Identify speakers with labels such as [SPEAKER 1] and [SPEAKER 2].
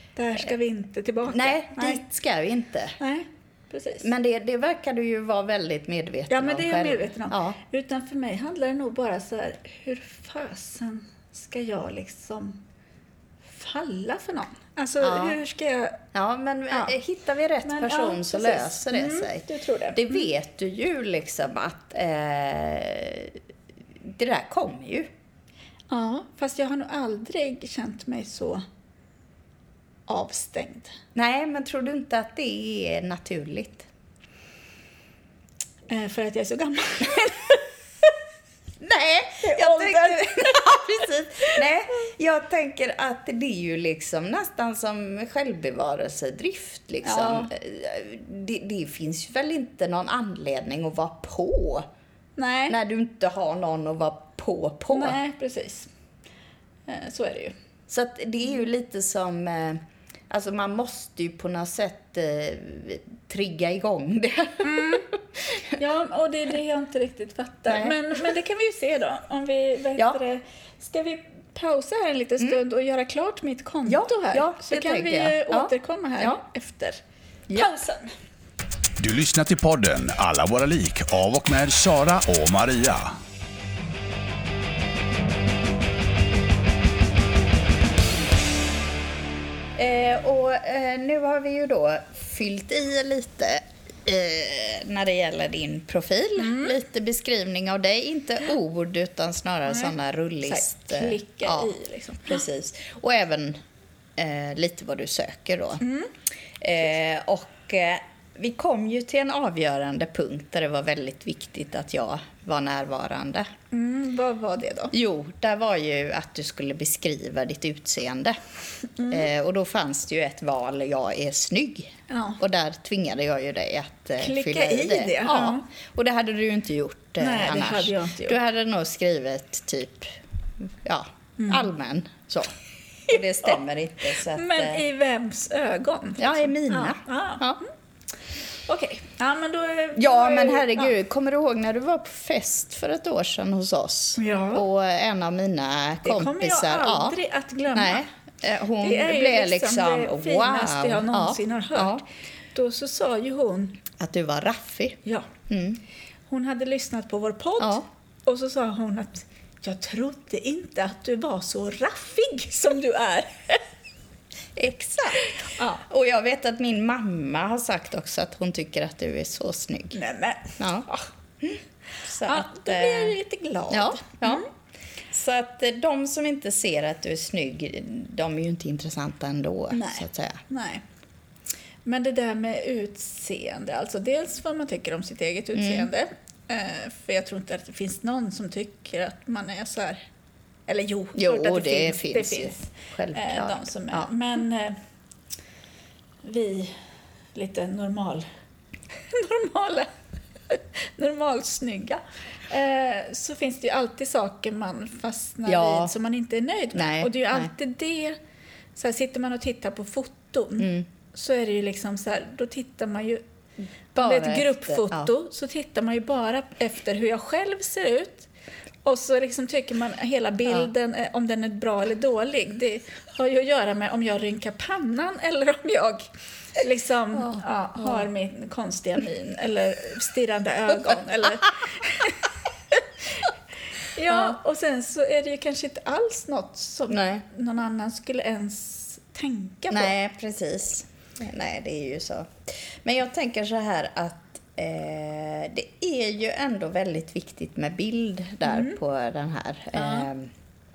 [SPEAKER 1] Där ska vi inte tillbaka.
[SPEAKER 2] nej,
[SPEAKER 1] Nej.
[SPEAKER 2] dit ska vi inte.
[SPEAKER 1] Nej, precis.
[SPEAKER 2] Men det, det verkar du ju vara väldigt medveten
[SPEAKER 1] Ja,
[SPEAKER 2] om
[SPEAKER 1] men det är jag medveten om.
[SPEAKER 2] Ja.
[SPEAKER 1] Utan för mig handlar det nog bara så här, hur fasen ska jag liksom falla för någon? Alltså,
[SPEAKER 2] Ja.
[SPEAKER 1] hur ska jag...
[SPEAKER 2] ja, men
[SPEAKER 1] Ja.
[SPEAKER 2] eh, hittar vi rätt
[SPEAKER 1] Men,
[SPEAKER 2] person
[SPEAKER 1] ja,
[SPEAKER 2] så löser det
[SPEAKER 1] Mm,
[SPEAKER 2] sig.
[SPEAKER 1] du tror det.
[SPEAKER 2] Det vet du ju liksom att eh, det där kommer ju.
[SPEAKER 1] Ja, fast jag har nog aldrig känt mig så avstängd.
[SPEAKER 2] Nej, men tror du inte att det är naturligt?
[SPEAKER 1] Eh, för att jag är så gammal.
[SPEAKER 2] Nej, jag tänker, ja, precis. Nej, jag tänker att det är ju liksom nästan som självbevarelsedrift. Liksom. Det, det finns väl inte någon anledning att vara på
[SPEAKER 1] Nej.
[SPEAKER 2] när du inte har någon att vara på på.
[SPEAKER 1] Nej, precis. Eh, Så är det ju.
[SPEAKER 2] Så att det är ju lite som, eh, alltså man måste ju på något sätt eh, trigga igång det.
[SPEAKER 1] Ja, och det är det jag inte riktigt fattar. Men, men det kan vi ju se då. Om vi, vad
[SPEAKER 2] Ja.
[SPEAKER 1] det, ska vi pausa här en liten stund och göra klart mitt konto
[SPEAKER 2] Ja,
[SPEAKER 1] här?
[SPEAKER 2] ja,
[SPEAKER 1] Så kan vi
[SPEAKER 2] jag.
[SPEAKER 1] återkomma här
[SPEAKER 2] Ja.
[SPEAKER 1] efter pausen.
[SPEAKER 3] Du lyssnar till podden Alla våra lik av och med Sara och Maria.
[SPEAKER 2] Eh, eh, nu har vi ju då fyllt i lite eh, när det gäller din profil. Lite beskrivning av dig, inte ord utan snarare
[SPEAKER 1] Nej.
[SPEAKER 2] sådana rullist.
[SPEAKER 1] Så här, klicka
[SPEAKER 2] ja,
[SPEAKER 1] i, liksom.
[SPEAKER 2] Precis. Och även eh, lite vad du söker då. Eh, och eh, vi kom ju till en avgörande punkt där det var väldigt viktigt att jag var närvarande.
[SPEAKER 1] Mm, vad var det då?
[SPEAKER 2] Jo, där var ju att du skulle beskriva ditt utseende. Eh, och då fanns det ju ett val, jag är snygg.
[SPEAKER 1] Ja.
[SPEAKER 2] Och där tvingade jag ju dig att eh,
[SPEAKER 1] Klicka
[SPEAKER 2] fylla i
[SPEAKER 1] i
[SPEAKER 2] det.
[SPEAKER 1] det,
[SPEAKER 2] Ja.
[SPEAKER 1] ja.
[SPEAKER 2] Och det hade du ju inte gjort eh,
[SPEAKER 1] Nej, det
[SPEAKER 2] annars.
[SPEAKER 1] hade jag inte gjort.
[SPEAKER 2] Du hade nog skrivit typ, ja,
[SPEAKER 1] Mm.
[SPEAKER 2] allmän så. Och det stämmer inte. Så att,
[SPEAKER 1] Men
[SPEAKER 2] eh,
[SPEAKER 1] i vems ögon?
[SPEAKER 2] Ja, i mina.
[SPEAKER 1] Ja, ja.
[SPEAKER 2] Ja.
[SPEAKER 1] Okej. Ja, men då... är-
[SPEAKER 2] Ja, men herregud. Kommer du ihåg när du var på fest för ett år sedan hos oss?
[SPEAKER 1] Ja.
[SPEAKER 2] Och en av mina
[SPEAKER 1] Det kommer
[SPEAKER 2] kompisar...
[SPEAKER 1] jag
[SPEAKER 2] ja.
[SPEAKER 1] aldrig att glömma.
[SPEAKER 2] Nej, eh, hon
[SPEAKER 1] Det är
[SPEAKER 2] blev
[SPEAKER 1] liksom,
[SPEAKER 2] liksom,
[SPEAKER 1] det finaste
[SPEAKER 2] wow.
[SPEAKER 1] jag någonsin
[SPEAKER 2] ja,
[SPEAKER 1] har hört. Då så sa ju hon,
[SPEAKER 2] Ja, att du var raffig.
[SPEAKER 1] ja,
[SPEAKER 2] Mm.
[SPEAKER 1] hon hade lyssnat på vår podd
[SPEAKER 2] Ja.
[SPEAKER 1] och så sa hon att jag trodde inte att du var så raffig som du är.
[SPEAKER 2] Exakt.
[SPEAKER 1] Ja.
[SPEAKER 2] Och jag vet att min mamma har sagt också att hon tycker att du är så snygg.
[SPEAKER 1] Nej, men.
[SPEAKER 2] Ja. Så
[SPEAKER 1] Ja,
[SPEAKER 2] att,
[SPEAKER 1] då blir jag
[SPEAKER 2] eh,
[SPEAKER 1] lite glad.
[SPEAKER 2] Ja, ja.
[SPEAKER 1] Mm.
[SPEAKER 2] Så att eh, de som inte ser att du är snygg, de är ju inte intressanta ändå,
[SPEAKER 1] Nej.
[SPEAKER 2] så att säga.
[SPEAKER 1] Nej. Men det där med utseende, alltså dels vad man tycker om sitt eget
[SPEAKER 2] Mm.
[SPEAKER 1] utseende. Eh, för jag tror inte att det finns någon som tycker att man är så här... Eller jo,
[SPEAKER 2] Jo, det
[SPEAKER 1] det
[SPEAKER 2] finns.
[SPEAKER 1] Det finns
[SPEAKER 2] Självklart.
[SPEAKER 1] eh, de som är.
[SPEAKER 2] Ja.
[SPEAKER 1] Men eh, vi lite normal, normala, normalsnygga. Eh, så finns det ju alltid saker man fastnar
[SPEAKER 2] Ja.
[SPEAKER 1] vid som man inte är nöjd med.
[SPEAKER 2] Nej,
[SPEAKER 1] och det är ju alltid det. Så här, sitter man och tittar på foton
[SPEAKER 2] Mm.
[SPEAKER 1] så är det ju liksom så här, då tittar man ju
[SPEAKER 2] Bara
[SPEAKER 1] det är ett gruppfoto så tittar man ju bara efter hur jag själv ser ut. Och så liksom tycker man hela bilden, eh, om den är bra eller dålig. Det har ju att göra med om jag rynkar pannan eller om jag liksom ja, har min konstiga min eller stirrande ögon. eller... ja, och sen så är det ju kanske inte alls något som
[SPEAKER 2] Nej.
[SPEAKER 1] någon annan skulle ens tänka på.
[SPEAKER 2] Nej, precis. Nej, det är ju så. Men jag tänker så här att eh, det är ju ändå väldigt viktigt med bild där på den här.
[SPEAKER 1] Ja.
[SPEAKER 2] Eh,